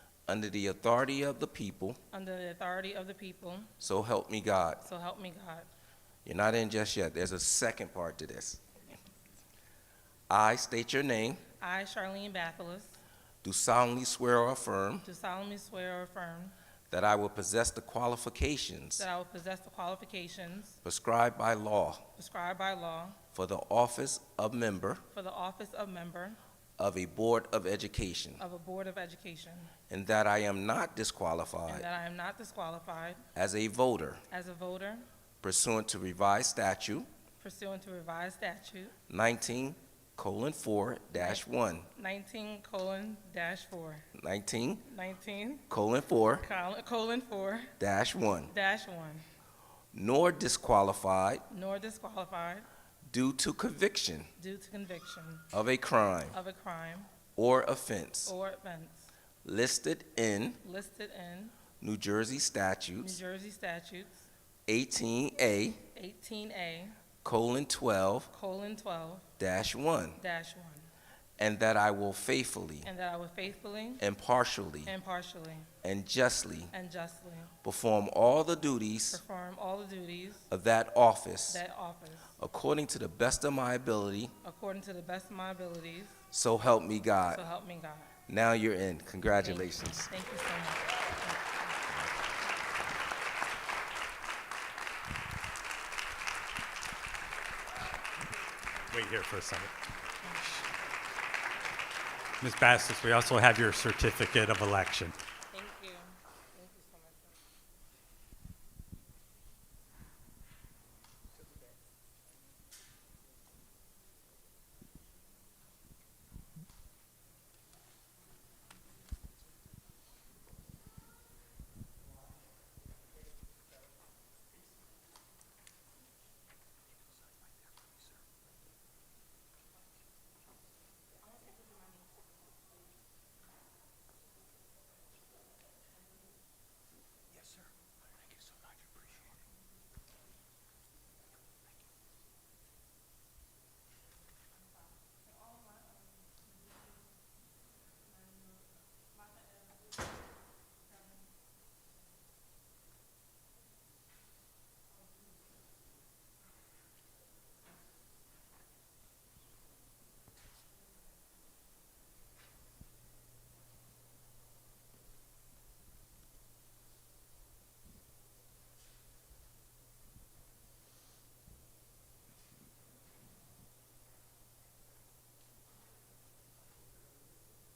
under the authority of the people, under the authority of the people, so help me God. so help me God. You're not in just yet. There's a second part to this. I state your name, I, Charlene Bathelus, do solemnly swear or affirm do solemnly swear or affirm that I will possess the qualifications that I will possess the qualifications prescribed by law prescribed by law for the office of member for the office of member of a Board of Education, of a Board of Education, and that I am not and disqualified that I am not disqualified as a voter as a voter pursuant to revised statute pursuant to revised statute 19 colon 4 dash 1, 19 colon dash 4, 19 19 colon 4 col- colon 4 dash 1, dash 1, nor disqualified nor disqualified due to conviction due to conviction of a crime of a crime or offense or offense listed in listed in New Jersey New statutes Jersey statutes 18A 18A colon 12 colon 12 dash 1, dash 1, and that I will faithfully, and that I will faithfully, impartially, impartially, and justly and justly perform all the duties perform all the duties of that office that office according to the best of my ability, according to the best of my abilities, so help me God. so help me God. Now you're in. Thank you. Congratulations. Thank you so much. Wait here for a second. Ms. Bassis, we also have your certificate of election. Thank you. Thank you so much.